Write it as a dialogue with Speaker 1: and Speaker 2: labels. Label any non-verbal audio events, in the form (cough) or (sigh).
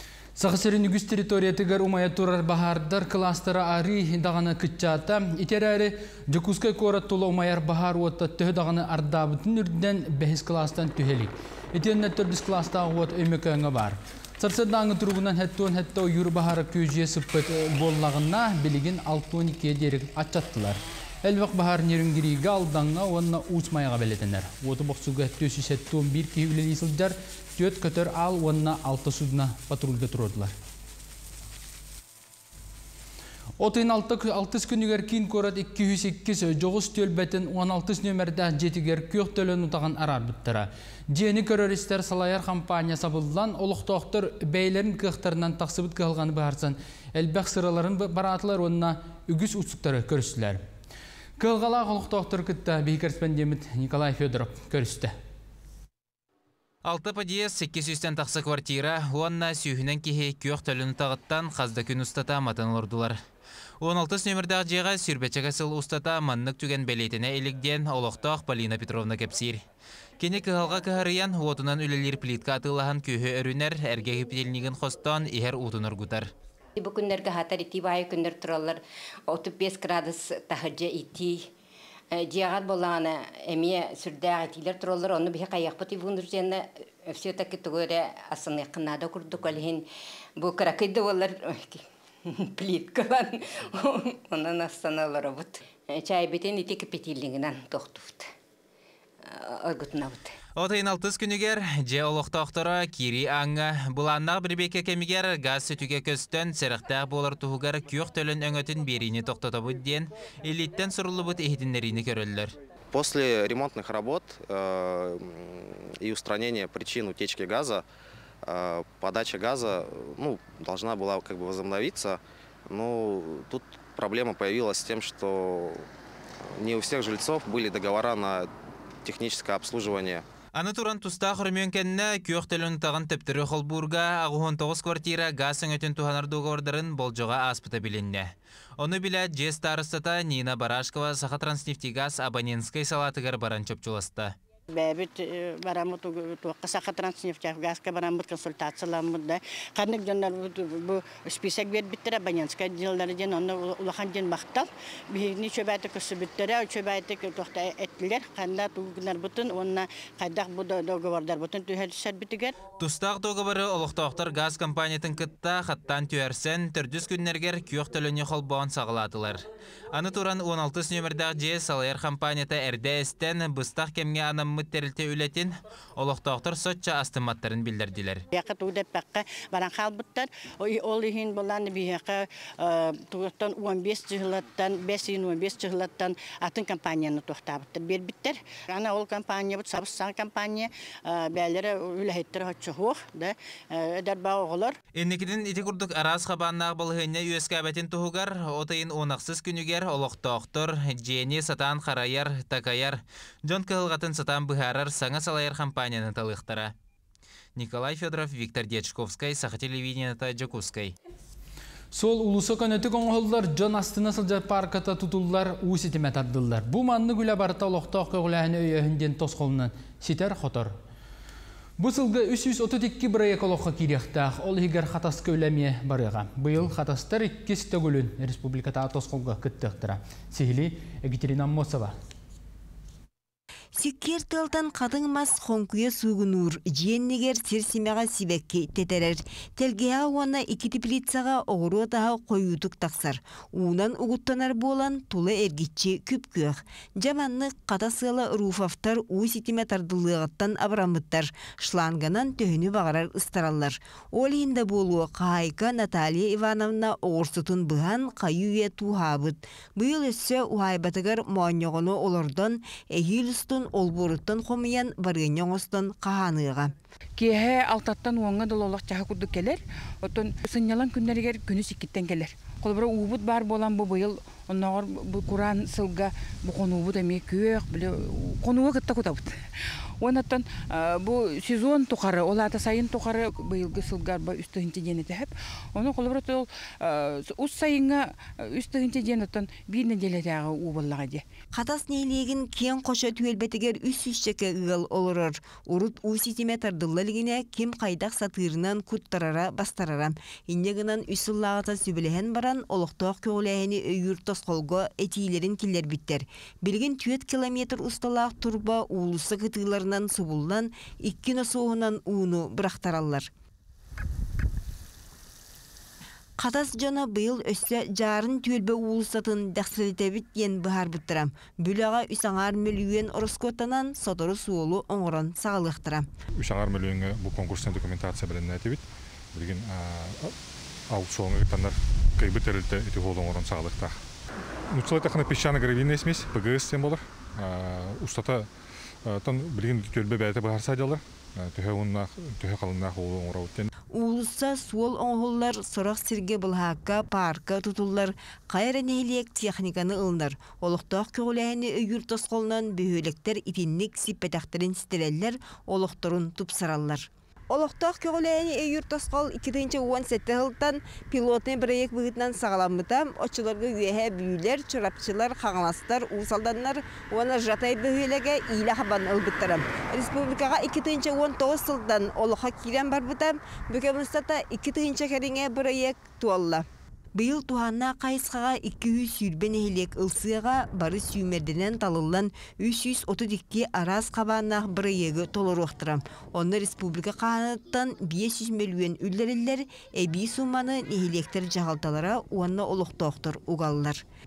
Speaker 1: Сақсырын үгіс территориятыгар умая турар бахардар кластера ари дағаны күтчата. Итер әрі Джакускай корат тұлы бахар уотта түхі дағаны ардабытын үрден бәхіс кластан түхелі. Итенне төрдіс класта уот өймекөңі бар. Сарсырдаңы тұрғынан хәттуын хәттау юр бахары көжие сыппыт боллағына білігін 6-12 дерек атчаттылар. Әлвақ бахар нерінгіриге алдаңа онына ұсмайға бәлетінер. Оты сәттуын бір кейулелі сылдар төт көтөр ал онына алты судына патрульді тұрдылар. Отын алтыс күнігер кейін көрат 208 жоғыз төлбәтін 16 нөмірді жетігер көк төлін ұтаған арар бұттыра. Жені көрөрістер салайар компания сабылдан олықтоқтыр бәйлерін кықтарынан тақсыбыт қылғаны бағарсан, әлбәқ сыраларын баратылар онына үгіс ұтсықтары көрістілер. Кылғалақ олықтоқтыр күтті бейкерспендеміт Николай Федоров көрісті.
Speaker 2: Алты подъезд 800-тен тақсы квартира, онна сүйінен кеге көк төлін тағыттан қазда күн ұстата матын ұрдылар. 16 нөмірдағы жеға сүрбетчігі сыл ұстата маннық түген бәлетіне елігден олықтақ Полина Петровна кәпсир. Кені кығалға кығарыян, отынан үлелер плитка атылаған көйі өрінер, әрге кепетелінеген қостан ехер ұтыныр ғутар.
Speaker 3: Бұл күндерге хатар ити бай күндер тұралар, 35 градус тахыджа ити, диагат боланы эме сүрдәгә тилер торалар аны бихе каяқпыт ивундыр жена все таки тугыре асыны кынада курдук алһин бу каракыйды болар (laughs) плиткалан (laughs) онан астаналар бут чай бетен ити кипетилиңнән тохтуфт. Ойгутнабыт
Speaker 2: Отын алтыз күнігер, же олықтақтыры кири аңы. Бұланнақ бір беке кемігер газ сүтіге көстен сәріқтақ болыр тұғығар күйіқ төлін өңетін беріні тоқтата бұдден, елеттен сұрылы бұд ехетінлеріні көрілдір.
Speaker 4: После ремонтных работ э, и устранения причин утечки газа, э, подача газа ну, должна была как бы возобновиться. Но тут проблема появилась с тем, что не у всех жильцов были договора на техническое обслуживание
Speaker 2: Аны туран туста хөрмөн кенне күйөк телен тагын тептери холбурга агуон 9 квартира газ өтен туханар договордарын болжога аспыта билинне. Оны биле жес тарыстата Нина Барашкова Саха Транснефтегаз абонентской салатыгар баран чөпчуласты.
Speaker 5: Бәбит барамыт туаққа сақа транснефтяк газка барамыт консультациялармыт да канык жондар бу список бер биттер абонентская делдары ден онны улахан ден бактал бини чөбәте көсү биттере чөбәте тохта эттилер канда тугунар бутун онна кайдак бу договордар бутун түһәлсәр битигер
Speaker 2: Тустак договоры олохтоктор газ компаниятын кытта хаттан түәрсен төрдүс күннергер күйөк төлөнү холбоон сагалатылар. Аны туран 16 нөмірдәг же салайар компанията әрді әстен бұстақ кемге анаммыт тәрілте үлетін олықтақтыр сотча астыматтарын білдірділер.
Speaker 5: Яқы туғдап баққа баран қалбыттар, ол үйін болан бияқы туғыттан 15 жылаттан, 5-15 жылаттан атын компанияны тоқтабыттар бербіттер. Ана ол компания бұд сабыстан компания бәлері үләйттір хотчы хоқ, да, өдір бау оғылар.
Speaker 2: Еннекіден ити күрдік араз қабаннақ болғыне үйескәбәтін тұғығар, отайын онақсыз күнігер олықтақтыр, жені сатан қарайар, такаяр, жон кылғатын сатан бұхарар саңа салайар компанияны талықтыра. Николай Федоров, Виктор Дечковский, Саха телевидениеті Джакускай.
Speaker 1: Сол улусы көнөтік оңғылдар жон астына сылжар парката тұтылдар уысетіме тардылдар. Бұ манны күлі барыта олықтақ көғіләхіні өйөхінден тосқолынан ситер хотор. Бұ сылғы 332 бір экологқа киректақ, ол егер хатас көйләме барыға. Хатастар 2 төгілін республиката тосқолға күттіқтіра. Сихили Екатерина Мосова.
Speaker 6: Сиккер тылтан қадыңмас хонкуя сугунур, жиеннегер сирсимеға сибекке тетерер. Телгеа уана ики теплицаға оғыру таға қойутук тақсар. Унан угуттанар болан тулы эргитчи күп көк. Жаманны қата сыла руфафтар у ситиме тардылығыттан абрамыттар. Шланганан төхіні бағарар ыстаралар. Ол енді болуы қайка Наталья Ивановна оғырсытын бұған қайуе тухабыт. Бұйыл өссө уайбатыгар моаньоғыны олардан әйіл ұстын олборуттан хомиян барыnyоңостон каханыга.
Speaker 7: кеһе алтаттан уаңа дололох чаха курдук келер отон сыннялан күннәригер күнүс иккиттен келер колбура уубут бар болан бу быйыл онногор бу куран сылга бу конуубут эми күөх биле конуга кытта кутабыт (laughs) онаттан бу сезон тухары ол ата сайын тухары быйылгы сылгар ба үстөгүнче диэн этеһеп ону колбура ол ус сайынга үстөгүнче диэн оттон бир неделетагы уубаллага де
Speaker 6: Хатас нейлегин кен қоша түелбетігер үс үсчеке ығыл олырыр. Урут уситиме тардыллалігіне кем қайдақ сатырынан күттарара бастарара. Иннегінан үсіллағыта сүбілеген баран олықтоқ көгіләйіні өйір тосқолго этилерін келер биттер. Білген түйет километр ұсталақ турба улысы кытыларынан субулдан, иккіно соғынан уыну бірақтаралар. Қатас жона быйыл өссө жарын түөлбе уулсатын дәксилетебит ен быһар буттарам. Бүләга үсаңар миллион ороскотанан содору суолу оңорон сагалыктыра.
Speaker 8: Үсаңар миллионга бу конкурстан документация белән нәтибит. Билген ал соңы танар кайбы терилте ити холон оңорон сагалыкта. Нуцлай тахна песчано гравийная смесь, ПГС тем болар. Устата тан билген түөлбе бәйте быһар садалар. Төһө уннах, төһө калыннах олу оңороттен.
Speaker 6: Улуса суол оңғылар сұрақ сирге бұлхаққа парка тұтулар, қайыр нәйлек техниканы ылнар. Олықтақ көгіләйіні өйір тосқолынан бүйелектер итинник сиппетақтерін стелелер олықтырын тұпсаралар. Олықтақ көгіләйіні өйір тосқол 2017 жылдан пилотный проект бұғытынан сағаламытам, очыларға үйеге бүйілер, чырапчылар, қаңластар, усалданлар, оны жатай бүйелеге илі қабан ылбыттарам. Республикаға 2019 жылдан олыққа кирен бар бұтам, бүкемістата 2000 кәріңе проект туалла. Быйыл туһанна қайысқаға 200 сүрбен эхилек ылсыға бары сүймерденен талылан 332 арас қабаннақ бірайегі толыруқтырам. Оны республика қанаттан 500 миллион үллерілер әбей сумманы эхилектер жағалталара уанна олықтоқтыр угаллар.